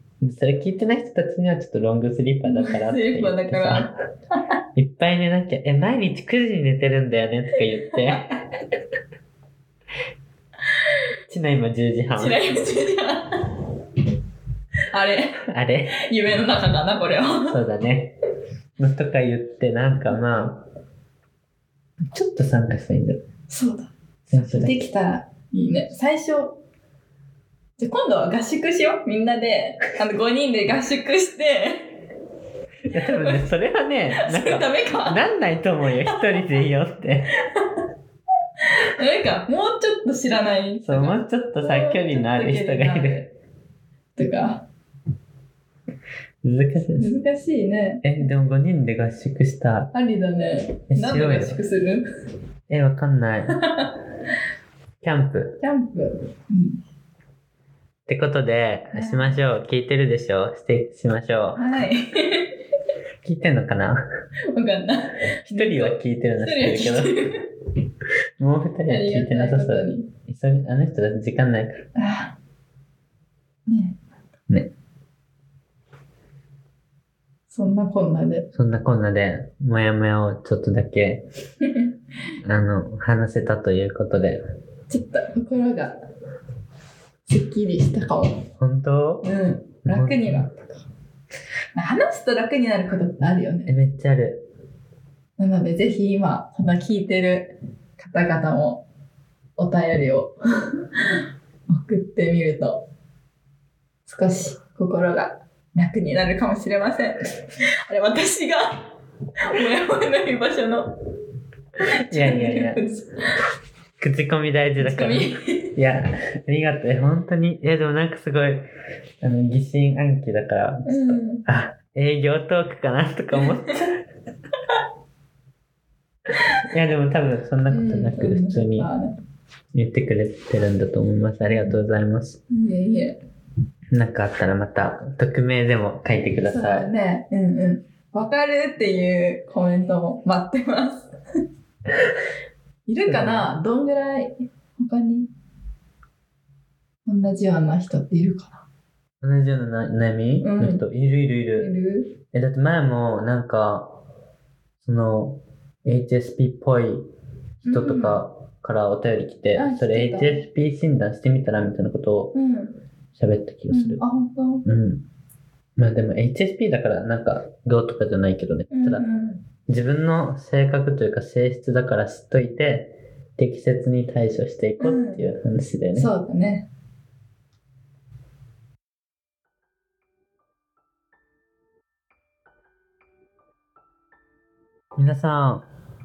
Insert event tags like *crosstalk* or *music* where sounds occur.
それ聞いてない人たちにはちょっとロングスリーパーだからって言ってロングスリーパーさ、いっぱい寝なきゃ、え、毎日9時に寝てるんだよねとか言って。ちな今10時半ち。なみにじゃあ。あれ、あれ夢の中だな、これは。そうだね。とか言って、なんかまあ、ちょっと参加したいんだよ。そうだ。先生だできたらいいね。最初。じゃあ今度は合宿しよう。みんなで、あの、5人で合宿して、いや、多分ね、それはね、それなんダか、メか。なんないと思うよ。一人でいいよって。なんか、もうちょっと知らない人そう、が。もうちょっとさ、距離のある人がいる。とか、難しい。難しいね。え、でも5人で合宿した。ありだね。え、し何ようでよ合。宿するえ、わかん *laughs* ない。キャンプ。キャンプ。うんってことで、はいしましょう。聞いてるでしょして、しましょはい。う。聞いてんのか *laughs* なわかんない。一人は聞いてるの知ってる一人けは聞いてど、る。もう二人は聞いてなさそう。急ぎあの人だと時間ないから。あねえねそんなこんなでそんなこんなで、もやもやをちょっとだ *laughs* け、あの、話せたということで。ちょっと心がすっきりしたかも、本当うん、楽になったかも話すと楽になることってあるよえ、ねめっちゃある。なのでぜひ今この聞いてる方々もお便りを *laughs* 送ってみると少し心が楽になるかもしれませんあれ私がもやもやの居場所のいやいやい *laughs* や、口コミ大事だから。いや、ありがとう。本当に。いや、でもなんかすごい、あの、疑心暗鬼だから、うん。あ、営業トークかなとか思っちゃう。いや、でも多分そんなことなく普通にまあね言ってくれてるんだと思います。ありがとうございます。いえいえ。なんかあったらまた、匿名でも書いてくだそうさだい。ね。うんうん。わかるっていうコメントも待って *laughs* ます。いるかなどんぐらい他に同じような人っているか同じような悩みうんの人、いるいるいなるい。るえ、だって前も、なんか、その、HSP っぽい人とかからお便り来て、うんあそれ来 HSP 診断してみたらみたいなことをうん。喋った気うがすんる。あ、本当うん。まあでも HSP だから、なんか、どうとかじゃないけどね。うんただ、うん自分の性格というか性質だから知っといて、適切に対処していこうっていう話だよね。そうだね。皆さん、